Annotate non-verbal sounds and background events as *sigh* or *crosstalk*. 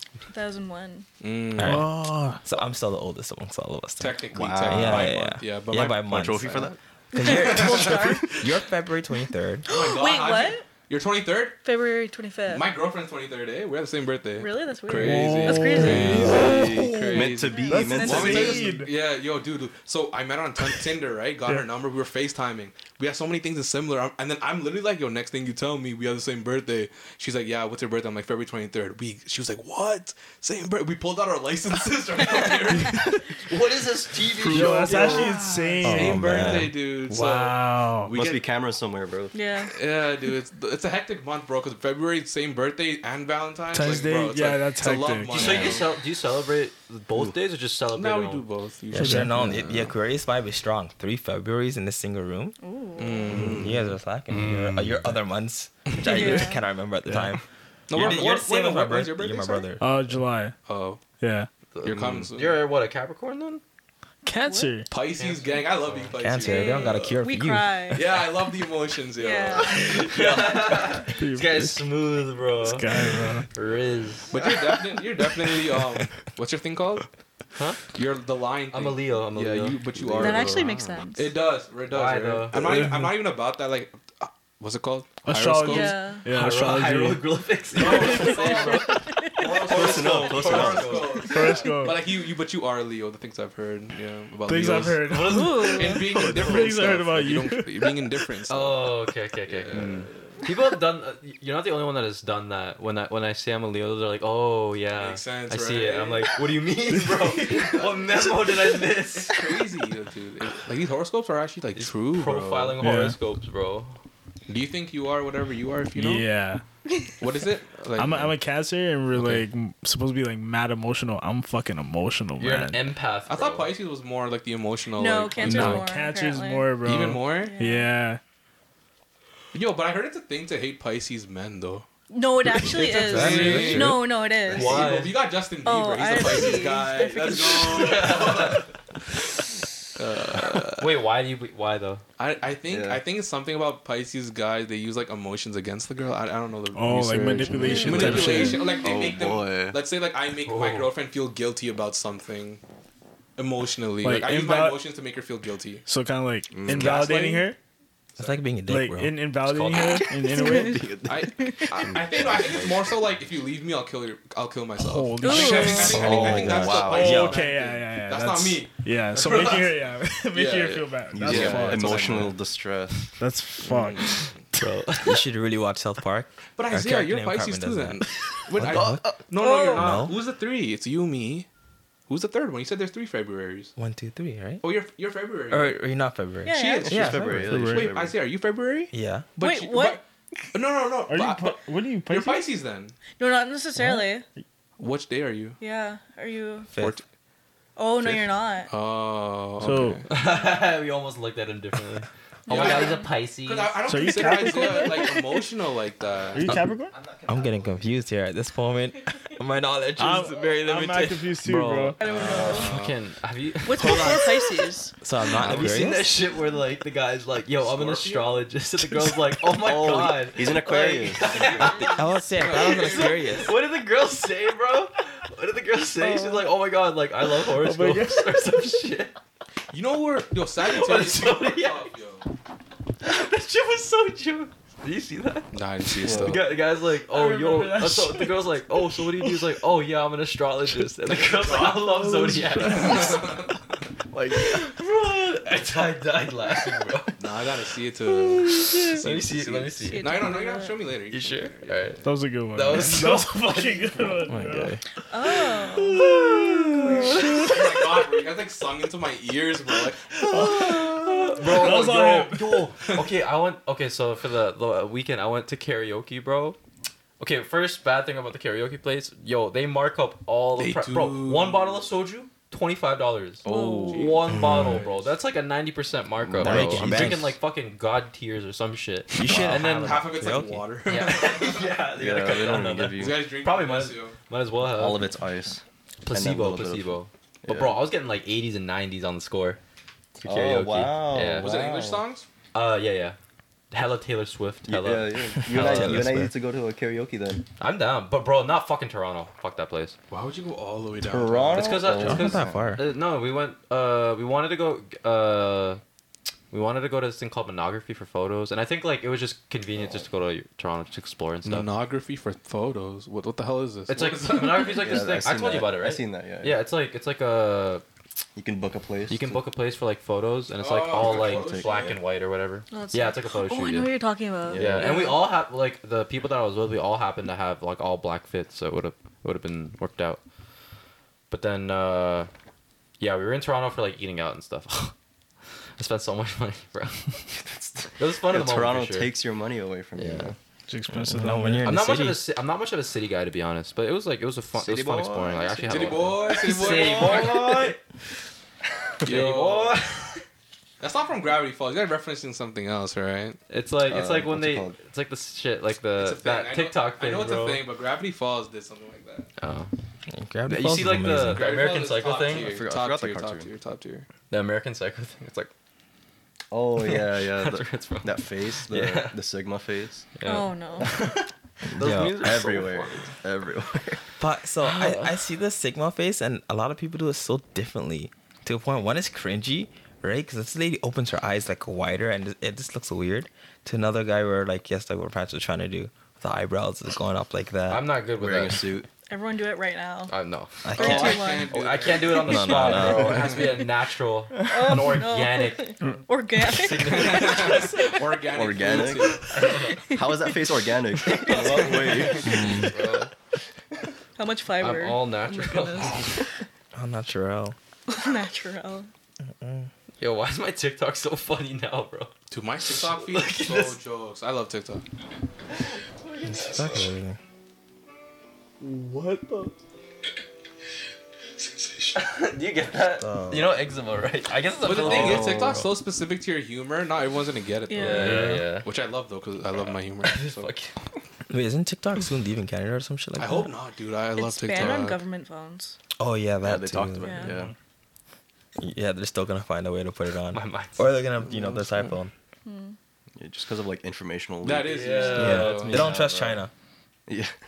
2001. Mm. Alright. Oh, So I'm still the oldest amongst all of us. then. Technically, Wow. technically, Yeah, by yeah, month. yeah. yeah, but yeah, my, by Want months. a trophy for that? 'Cause You're, you're February *gasps* 23rd. Oh my Wait, God, what? Isaac, You're 23rd. February 25th. My girlfriend's 23rd. Eh? We have the same birthday. really? That's weird. Crazy. That's crazy. Crazy. Meant to be. That's meant Let to me be. tell you Indeed. this- Yeah, yo, dude. So I met her on t- Tinder, right? Got her number. We were FaceTiming. We had so many things in similar. I'm- and then I'm literally like, yo, next thing you tell me, we have the same birthday. She's like, yeah, what's your birthday? I'm like, February 23rd. We, she was like, what? Same birthday. We pulled out our licenses *laughs* from here. Oh. What is this TV yo, show? that's bro? actually insane. same man. birthday, dude. Wow. So we Must get, be cameras somewhere, bro. Yeah. yeah, dude. It's, it's a hectic month, bro. Because February, same birthday and Valentine's. Valentine's Day? it's Yeah, that's it's a love hectic. month, So you bro. cel- do you celebrate both days or just celebrate? now we on- do both. You should Usually. have known. it- Your Aquarius vibe is strong. Three Februarys in a single room. Mm. Ooh. You guys are slacking. Your, uh, your other months, which I Yeah. cannot remember at the time. No, you're we're- the- we're- you're the same we're- as my when's your birthday. You're my birthday, brother. Oh, July. Oh, Yeah. you're coming soon. You're what a Capricorn then? Cancer. Pisces gang. I love you, Pisces. Cancer. They don't got a cure for We you. cry. Yeah, I love the emotions, yo. Yeah. This guy's smooth, bro. Guy, Riz. But you're definitely, you're definitely, um, what's your thing called? Huh? You're the lion. Thing. I'm a Leo. I'm a Yeah, Leo. you, but you are. That a actually Leo. makes sense. It does. It does. Why, right? though? I'm not. Even, I'm not even about that. Like, uh, what's it called? Astrology. Horoscopes? yeah. yeah, astrology. *laughs* Hieroglyphics. Oh. Close enough. Close enough. Horoscopes. But Horoscope. like you, you, but you are a Leo. The things I've heard, yeah, about Things I've Leos. heard. Ooh. And being indifferent. Things I heard stuff. about Like, you. don't- being indifferent. stuff. Oh, okay, okay, okay. Mm. People have done. Uh, you're not the only one that has done that. When I when I say I'm a Leo, they're like, "Oh yeah, Makes sense, I see right? it." I'm like, "What do *laughs* you mean, bro? what memo did I miss?" It's crazy, yo, dude. It- like these horoscopes are actually like true. bro. Profiling Yeah. horoscopes, bro. Do you think you are whatever you are? If you know, Yeah. what is it? Like, I'm a, I'm a Cancer and we're Okay. like m- supposed to be like mad emotional. I'm fucking emotional, You're man. an empath. I thought bro. Pisces was more like the emotional. No, like, Cancer's no, more, Cancer's apparently. more, bro. Even more? Yeah. Yo, but I heard it's a thing to hate Pisces men, though. No, it actually It's is. actually- Really? No, no, it is. Why? Hey, bro, You got Justin Bieber. Oh, He's a I Pisces see. I guy. freaking- Let's go. Wait, why do you? Why though? *laughs* I, I think Yeah. I think it's something about Pisces guys. They use like emotions against the girl. I, I don't know the Oh, like research. manipulation type shit. Manipulation. Like they Oh, make them. *laughs* boy. Let's say like I make my Oh. girlfriend feel guilty about something emotionally. Like, Like, I use inval- my emotions to make her feel guilty. So kind of like invalidating Mm. Gaslighting? her, It's like being a dick, like bro. in, invalidating her in, in a way. *laughs* I, I, I think I think it's more so like if you leave me, I'll kill your, I'll kill myself. Holy I think, I think, I think, I think Oh, that's wow. the Pisces Oh, man okay, yeah, yeah, thing. yeah. That's not me. *laughs* Yeah, so making her, yeah, *laughs* making Yeah, her yeah. Mm. feel bad. Yeah, That's fucked. emotional distress. That's fucked. bro. *laughs* you should really watch South Park. But Our Isaiah, character you're name Pisces too Cartman does then. Wait, I, the no, fuck? no, Oh. you're not. No? Who's the three? It's you, me. Who's the third one? You said there's three Februarys. One, two, three, right? Oh, you're you're February. Or, or you're not February. Yeah. She is. Yeah, It's February. February. yeah, it's Wait, February. Isaiah, are you February? Yeah. Wait, you- what? but- no, no, no. Are you? but- Pi- but What are you? you're Pisces? Pisces then. No, not necessarily. Which day are you? Yeah. Are you? Fifth. Oh no, Fifth. you're not. Oh. So- okay. we almost looked at him *laughs* differently. Oh my god, he's a Pisces. 'Cause I, I don't So are you consider Isaiah uh, like emotional like Are that. Uh, you Capricorn? I'm getting confused here at this moment. *laughs* My knowledge I'm, is very I'm limited. not confused too, Bro. bro. I don't Uh, know. Fucking have you? What's before Pisces? so I'm not Have you seen that Aquarius. shit where like the guy's like, "Yo, I'm an astrologist," *laughs* and the girl's like, "Oh my Oh, god." he's *laughs* an Aquarius. I was saying that was an Aquarius. What did the girl say, bro? What did the girl say? She's like, "Oh my god, like I love horoscopes *laughs* or some shit." You know where yo Sagittarius is What fucked is up, zodiac? yo. That shit was so true. Did you see that? Nah, I didn't see it Whoa. still. The, guy, the guy's like, "Oh, yo," remember that uh, so the girl's like, "Oh, so what do you do?" He's like, "Oh yeah, I'm an astrologist," and the girl's like, "I love zodiac." *laughs* like, bro, I died, died laughing, bro. Nah, I gotta see it to. Let me see. it, Let me see. it. No, no, no, you gotta show me later. You sure? All right. That was a good one. That man. *laughs* was that was so- a fucking good Oh my one. bro. god. Oh. *laughs* Oh my god, bro, you guys like sung into my ears, bro. Like, bro. That was yo, on yo. Okay, I went. Okay, so for the, the weekend, I went to karaoke, bro. Okay, first bad thing about the karaoke place, yo, they mark up all They the pri- bro. do. One bottle of soju, twenty five dollars. Oh. One bottle, bro. That's like a ninety percent markup, bro. Nice. I'm drinking like fucking god tears or some shit. You should And then half of it's like Karaoke. water. *laughs* yeah, yeah, they yeah, gotta cut they down on don't even that. give These you guys drink Probably like must- this, yo. Might as well have all of its ice. placebo, little bit of- placebo. But Yeah. bro, I was getting like eighties and nineties on the score. for Oh, karaoke. wow. Yeah. Was it English Wow. songs? Uh, yeah, yeah. Hella Taylor Swift. Yeah, Hella. *laughs* yeah. You and Hello. I, you and I Hello. need to go to a karaoke then. I'm down, but bro, not fucking Toronto. Fuck that place. Why would you go all the way down? Toronto. It's 'cause I- it's It's not 'cause- that far. Uh, no, we went. Uh, we wanted to go. Uh, we wanted to go to this thing called monography for photos, and I think like it was just convenient just to go to Toronto to explore and stuff. Monography for photos. What what the hell is this? It's What like *laughs* is that? monography's like this Yeah, thing. I've I seen told you that. about it, right? I've seen that. Yeah. yeah, it's like it's like a You can book a place. you can to- book a place for like photos, and it's like Oh, all like like photo black shoot. and white or whatever. Oh, that's yeah, sick. it's like a photo Oh, I shoot. know yeah. what you're talking about. Yeah, and we all have like the people that I was with. We all happened to have like all black fits, so it would have would have been worked out. But then, uh, yeah, we were in Toronto for like eating out and stuff. *laughs* I spent so much money, bro. *laughs* it was fun Yeah, in the moment. Toronto for sure. takes your money away from you. Yeah. man. It's expensive. No, though, man. when you're in I'm the not much of a city, ci- I'm not much of a city guy to be honest, but it was like it was a fun it was City fun boy, exploring. Like I actually City had a lot boy, city boy. City *laughs* boy. Yo. of fun. City boy. That's not from Gravity Falls. You guys referencing something else, right? It's like it's Uh, like when what's it they called? it's like the shit like It's the a thing. I Uh, that know- TikTok thing, I know it's bro. a thing, but Gravity Falls did something like that. Oh. Gravity You Falls see is like the, amazing. the Gravity American Falls is Psycho top thing. tier, I forgot- I top forgot the tier, top cartoon. tier, top *laughs* tier. The American Psycho thing. It's like Oh *laughs* yeah, yeah. That's the- where it's from. that face, the, Yeah. the Sigma face, Oh no. Yo, everywhere, everywhere. But so I, I see the Sigma face, and a lot of people do it so differently. To a point, one is cringy, right? Because this lady opens her eyes like wider, and it just looks weird. To another guy, where like yes, like what Patrick's trying to do, the eyebrows is going up like that. I'm not good with Wearing a that. *laughs* suit. Everyone do it right now. Uh, no, I Three, can't. two, one. do Oh, I that. can't do it on the No, no, spot, no. bro. It has to be a *laughs* natural, *laughs* Oh, an organic. *laughs* Organic. Organic. Organic? food, How is that face *laughs* organic? In what way? How much fiber? I'm all Oh natural. my I'm not sure how. goodness. *laughs* Natural. *laughs* Yo, why is my TikTok so funny now, bro? too. Dude, my TikTok feed is so jokes. I love TikTok. Do you get that? Oh. You know eczema, right? I guess it's a But the Filipino- thing is, TikTok's so specific to your humor. Not everyone's gonna get it though. Yeah. Oh. Yeah, yeah. Which I love though, cause I love my *laughs* humor. So. Fuck. Wait, isn't TikTok soon leaving Canada or some shit like I that? hope not, dude. I love It's TikTok. banned on government phones. Oh yeah, that Yeah, they too. talked about Yeah. it. Yeah. Yeah, they're still gonna find a way to put it on, My mind's. or they're gonna, you know, this iPhone. yeah. Just because of like informational. That leak. is. Oh, Yeah. Yeah, Yeah. that's they me don't now, trust bro. China. *laughs* Yeah.